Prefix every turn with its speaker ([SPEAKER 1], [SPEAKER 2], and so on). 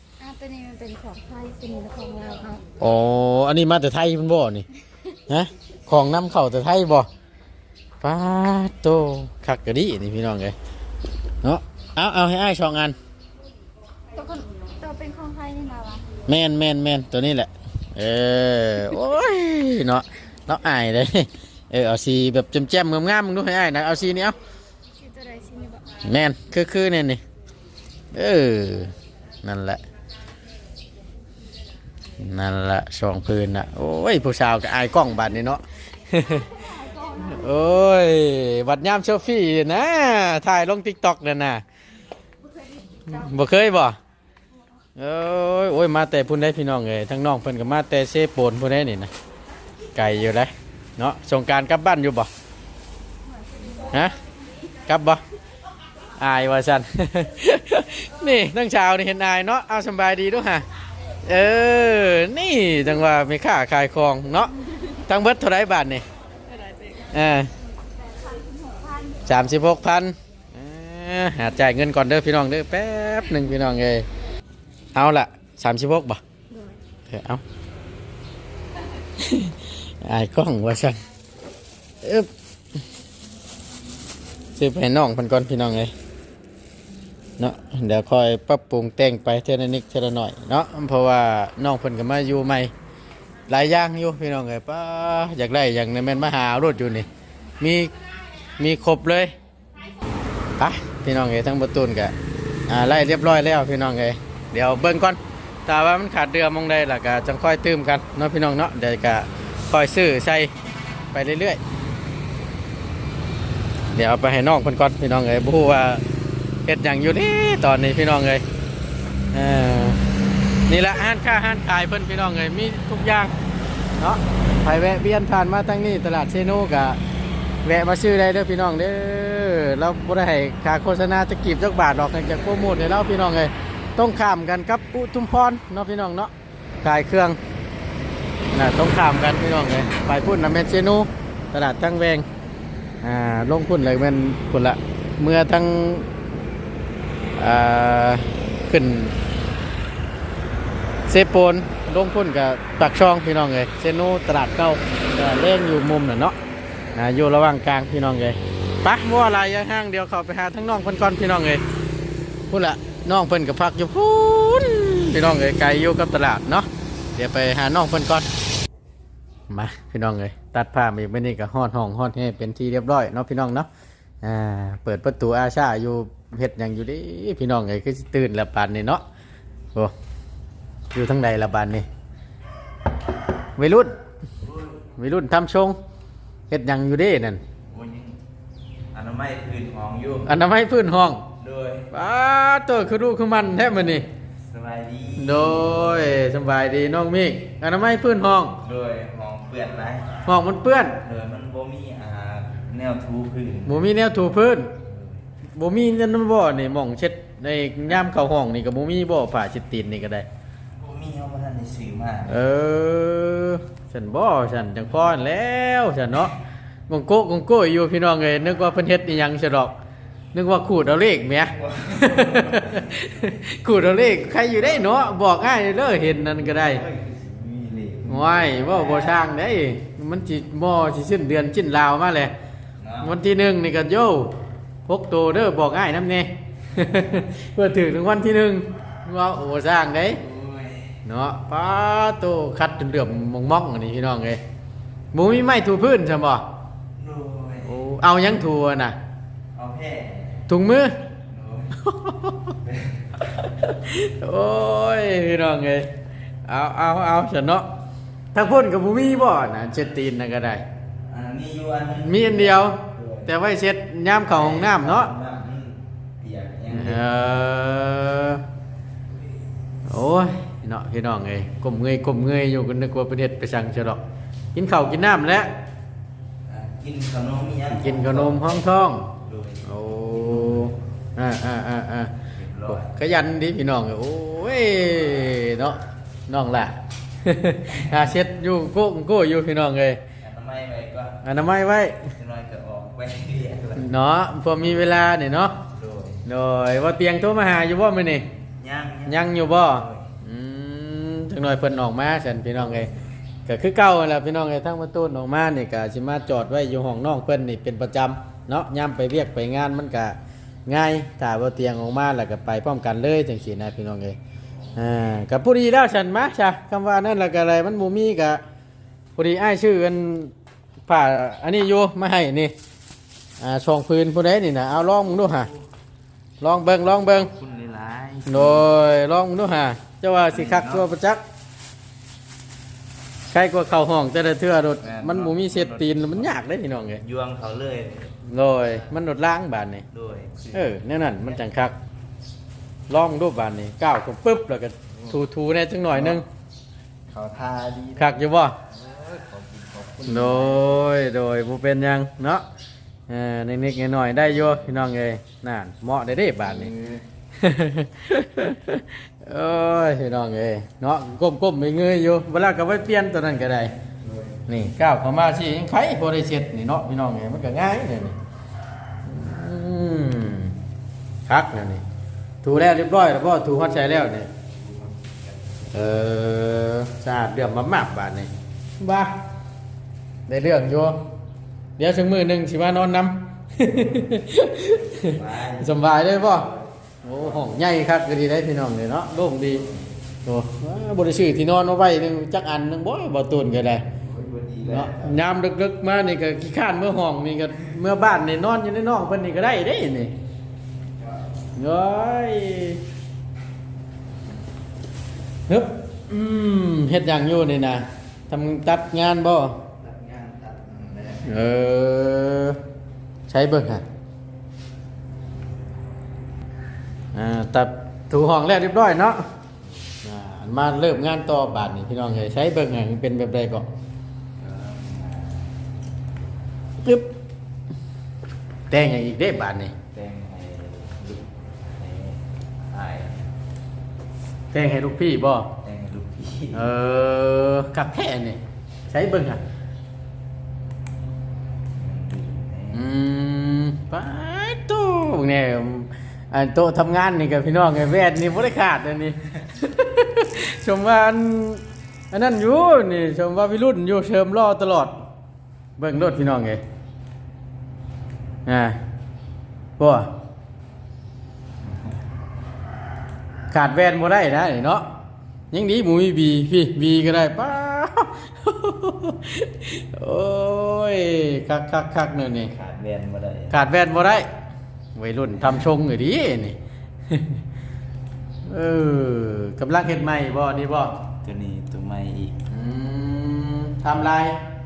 [SPEAKER 1] อะตัวนี้มันเป็นของไทยตัวนี้เป็นของเราเอา
[SPEAKER 2] อ๋ออันนี้มาแต่ไทยมันบ่นี่ฮะ ของนำเข้าแต่ไทยบ่ป้าดโตคักกะดินี่พี่น้องเลยเนาะเอาเอาให้อ้ายช่องอัน
[SPEAKER 1] ตัวคนตัวเป็นของไทยนี่มาวะ
[SPEAKER 2] แมนแมนแมนตัวนี้แหละ เออโอ้ยเนาะเนาะอายเลยเออเอาสีแบบแจ่มๆงามๆมึงดูให้อ้ายนะเอาสีนี้เอา
[SPEAKER 1] ชื่อตัวใดชื่อนี่บอก
[SPEAKER 2] แมนคือคือเนี่ยนี่เออนั่นแหละนั่นแหละสองพื้นน่ะโอ้ยผู้สาวก็อายกล้องบัดนี่เนาะ โอ้ย บัดยามเซลฟี่นะถ่ายลงติ๊กต็อกนั่นน่ะบ่เคยบ่โอ้ยโอ้ยมาแต่พุ่นได้พี่น้องเลยทั้งน้องเพิ่นก็มาแต่เซโปนพุ่นได้นี่นะไกลอยู่เลยเนาะสงการกลับบ้านอยู่บ่ฮะกลับบ่อายว่าสันนี่ตั้งเช้านี่เห็นอายเนาะเอาสบายดีด้วยฮะเออนี่จังว่าม่ค่าขายของเนาะ ตั้งเบิดเท่าไรบาทนี่เออสามสิบหกพันหาจ่ายเงินก่อนเด้อพี่น้องเด้อแป๊บหนึ่งพี่น้องเลยเอาละสามสิบหกบ่
[SPEAKER 1] โดย
[SPEAKER 2] เออเอาอายกล้องว่าสันเอ๊บซื้อไปให้น้องเพันก่อนพี่น้องเลยเนาะเดี๋ยวคอยปรับปรุงแต่งไปเท่านั้นนิดเท่านั้นหน่อยเนาะเพราะว่าน้องเพิ่นก็มาอยู่ใหม่ หลายอย่างอยู่พี่น้องเลยป้าอยากได้อย่างในแม่นมาหารถอยู่นี่ มีมีครบเลยไปพี่น้องเลยทั้งประตูนกะอ่าไล่เรียบร้อยแล้วพี่น้องเลยเดี๋ยวเบิ่งก่อนถ้าว่ามันขาดเรือมองใดล่ะก็จังค่อยตื้มกันเนาะพี่น้องเนาะเดี๋ยวก็ค่อยซื้อใส่ไปเรื่อยๆเดี๋ยวไปให้น้องเพิ่นก่อนพี่น้องเอ้ยบ่ฮู้ว่าเฮ็ดหยังอยู่นี่ตอนนี้พี่น้องเอ้ยเออ นี่แหละห้านค้าห้านขายเพิ่อนพี่น้องเอ้ยมีทุกอย่างเนาะใครแวะเวียนผ่านมาทางนี้ตลาดเซโนก็แวะมาซื้อได้เด้อพี่น้องเด้อเราบ่ได้ให้ค่าโฆษณาจะกีบจักบาทหรอกจากโปรโมทให้เราพี่น้องเอ้ยต้องข้ามกันกับอุทุมพรเนาะพี่น้องเนาะขายเครื่องนะต้องข้ามกันพี่น้องเลยไปพุ่นนะเมนเซนูตลาดตั้งแวงอ่าลงพุ่นเลยเป็นพุ่นละเมื่อทั้งอ่าขึ้น เซโปนลงพุ่นกับปักช่องพี่น้องเลยเซนูตลาดเก่าเล่นอยู่มุมน่ะเนาะอ่าอยู่ระหว่างกลางพี่น้องเลยปะมัวอะไรยังห้างเดียวเข้าไปหาทั้งน้องเพิ่นก่อนพี่น้องเลยพูดละน้องเพิ่นกับพักอยู่พูนพี่น้องเอ้ยไกลอยู่กับตลาดเนาะเดี๋ยวไปหาน้องเพิ่นก่อนมาพี่น้องเอ้ยตัดผ้ามาอีกไม่นี่ก็ฮอดห้องฮอดให้เป็นที่เรียบร้อยเนาะพี่น้องเนาะอ่าเปิดประตูอาชาอยู่เฮ็ดยังอยู่ดิพี่น้องเอ้ยคือตื่นละปานนี่เนาะโอ้ อยู่ทั้งใดละบานนี่วัยรุ่นวัยรุ่นทำชงเฮ็ดหยังอยู่เดินั่น
[SPEAKER 3] โอ้ยยังอนามัยพื้นห้องอยู่
[SPEAKER 2] อันนั้นให้พื้นห้อง
[SPEAKER 3] โดย
[SPEAKER 2] ป้าตัวคือลูกคือมันแท้มันนี่
[SPEAKER 3] สบายดี
[SPEAKER 2] โดยสบายดีน้องมิกอนามัยพื้นห้อง
[SPEAKER 3] โดยห้องเปื้อนไร
[SPEAKER 2] ห้องมันเปื้อน
[SPEAKER 3] โดยมันบ่มีอ่าแนวทูพื้น
[SPEAKER 2] บ่มีแนวถูพื้นบ่มีนั่นบ่นี่หม่องเช็ดในย่ามเข้าห้องนี่ก็บ่มีบ่ผ้าเช็ดตีนนี่ก็ได้
[SPEAKER 3] บ่ มีเฮาบ่ทันได้ซื้อมา
[SPEAKER 2] เออฉันบ่ฉันจังพรแล้วฉันเนาะกงโก้กงโก้อยู่พี่น้องเอ้ยนึกว่าเพิ่นเฮ็ดอีหยังซะดอก นึกว่าขูดเอาเลขแหมขูดเอาเลขใครอยู่ได้เนาะบอกง่ายเลยเห็นนั่นก็ได้
[SPEAKER 3] เฮ้ยคือสิมีเลข
[SPEAKER 2] ว้ายว่าบ่ช่างได้มันสิบ่สิสิ้นเดือนสิ้นลาวมาเลย
[SPEAKER 3] เนาะ
[SPEAKER 2] วันที่หนึ่งนี่ก็โย่พกโตเด้อบอกง่ายน้ำเน่เพื่อถึงถึงวันที่หนึ่งว่าโอ้สร้างได้
[SPEAKER 3] โอ้ย
[SPEAKER 2] เนาะป้าโตคัดจนเดือมมองมองๆอันนี้พี่น้องเลยหมูมีไม้ถูพื้นใช่บ่
[SPEAKER 3] โอ้ย
[SPEAKER 2] โอ้เอายังถูอะน่ะ
[SPEAKER 3] เอาแพ้
[SPEAKER 2] ถุงมือ
[SPEAKER 3] โอ้ย
[SPEAKER 2] โอ้ยพี่น้องเลยเอาเอาเอาฉันเนาะถ้าพ่นกับบูมีบ่นะเช็ดตีนนะก็ได้
[SPEAKER 3] อันนี้อยู่อันหนึง
[SPEAKER 2] มีอันเดียวแต่ไว้เช็ดย่ามเข่าห้องน้ำเนาะ
[SPEAKER 3] น้ำมันเปียกยัง
[SPEAKER 2] เออโอ้ย เนาะพี่น้องเอ้ยก้มเงยก้มเงยอยู่กันนึกว่าประเทศไปสั่งเฉดอกกินข้าวกินน้ำแล้ว
[SPEAKER 3] อะกินขนมยัง
[SPEAKER 2] กินขนมห้องท้อง
[SPEAKER 3] โดย
[SPEAKER 2] โอ้อ่าอ่าอ่าอ่า
[SPEAKER 3] เรียบร้อย
[SPEAKER 2] ขยันดิพี่น้องเอ้ยโอ้ยเนาะน้องล่ะอาเช็ดอยู่โก้โก้อยู่พี่น้องเอ้ย
[SPEAKER 3] อันทำไมไว้ก็
[SPEAKER 2] อนามัยไว้
[SPEAKER 3] จะน้อยก็ออกไปเรียกแล้ว
[SPEAKER 2] เนาะพอมีเวลาเนี่ยเนาะ
[SPEAKER 3] โดย
[SPEAKER 2] โดยว่าเตียงโทรมาหาอยู่บ่มื้อนี่
[SPEAKER 3] ยัง
[SPEAKER 2] ยังอยู่บ่อืม จังหน่อยเพิ่นออกมาฉันพี่น้องเอ้ยก็คือเก่านั่นแหละพี่น้องเอ้ยทั้งประตูออกมานี่ก็สิมาจอดไว้อยู่ห้องน้องเพิ่นนี่เป็นประจำเนาะยามไปเรียกไปงานมันก็ง่ายถ้าว่าเตียงออกมาแล้วก็ไปพร้อมกันเลยจังซี่นะพี่น้องเอ้ยอ่าก็ผู้ดีแล้วฉันมาจ้ะคำว่านั่นแล้วก็อะไรมันบ่มีก็ผู้ดีอ้ายชื่อกันผ้าอันนี้อยู่มาให้นี่อ่าช่องพื้นผู้ใดนี่นะเอาลองมึงดูฮะลองเบิ่งลองเบิ่ง
[SPEAKER 3] คุณหลาย
[SPEAKER 2] โดยลองดูฮะ เจ้าว่าสิคักตัวประจักษ์ใครกว่าเข้าห้องแต่ละเทื่อรถมันบ่มีเศษตีนมันยากเด้พี่น้องเอ้ย
[SPEAKER 3] ยวงเขาเลย
[SPEAKER 2] โดยมันรถล้างบานนี่
[SPEAKER 3] โดย
[SPEAKER 2] เออแน่นั่นมันจังคักลองดูบานนี่ก้าวก็ปึ๊บแล้วก็ถูๆแน่จังหน่อยนึง
[SPEAKER 3] เขาทาดี
[SPEAKER 2] คักอยู่บ่
[SPEAKER 3] เออขอบคุณขอบคุณ
[SPEAKER 2] โดย โดยบ่เป็นหยังเนาะเออนิดๆหน่อยๆได้อยู่พี่น้องเอ้ยนั่นเหมาะได้เด้บานนี่เอ้ ยพี่น้องเอ้ยเนาะก้มๆไปเงยอยู่เวลาก็ไว้เปลี่ยนตัวนั้นก็ได้นี่ก้าวเข้ามาสิยังไผบ่ได้เสร็จนี่เนาะพี่น้องเอ้ยมันก็ง่ายเลยนี่อืมคักแล้วนี่ถูแล้วเรียบร้อยแล้วบ่ถูฮอดใจแล้วนี่เออสะอาดเดือมมากบาดนี่บ้าได้เรื่องอยู่เดี๋ยวถึงมื้อหนึงสิมานอนนำสบายเลยป่ะโอ้ห้องใหญ่ครับก็ดีได้พี่น้องเลยเนาะโล่งดีโอ้ว้าบริสุทธิ์ที่นอนเอาไว้หนึงจักอันหนึงบ่บ่ตูนก็ได้
[SPEAKER 3] เนาะ
[SPEAKER 2] เนาะยามดึกๆมานี่ก็ขี้ข้านเมื่อห้องนี่ก็เมื่อบ้านนี่นอนอยู่ในน้องเพิ่นนี่ก็ได้เด้นี่เฮ้ยฮึบอืมเฮ็ดหยังอยู่นี่นะทำตัดงานบ่
[SPEAKER 3] ตัดงานตัดนั่นแหละ
[SPEAKER 2] เออใช้เบิ่งฮะ อ่าตัดถูห้องแล้วเรียบร้อยเนาะอ่ามาเริ่มงานต่อบาทนี่พี่น้องเลยใช้เบิ่งฮะมันเป็นแบบใดก่อนปึ๊บแต่งอย่างอีกเด้บาทนี่
[SPEAKER 3] แตงให้ลูกให้อาย
[SPEAKER 2] แต่งให้ลูกพี่บ่
[SPEAKER 3] แตงให้ลูกพี่
[SPEAKER 2] เออกับแค่นี่ใช้เบิ่งฮะอืมไปตู้เนี่ย อันโต๊ะทำงานนี่กับพี่น้องไงแวดนี่บ่ได้ขาดอันนี้ ชมว่าอันอันนั้นอยู่นี่ชมว่าวิรุ่นอยู่เชิมรอตลอด เบิ่งรถพี่น้องไงอ่าบ่ขาดแวนบ่ได้นะนี่เนาะยังดีหมูมีบีพี่บีก็ได้ป้าโอ้ยคักคักคักเนี่ยนี่
[SPEAKER 3] ขาดแวนมาได้
[SPEAKER 2] ขาดแวนบ่ได้ วัยรุ่นทำชงอยู่ดีนี่เออกำลังเฮ็ดใหม่บ่นี่บ่
[SPEAKER 3] ตัวนี้ตัวใหม่อีก
[SPEAKER 2] อืมทำลาย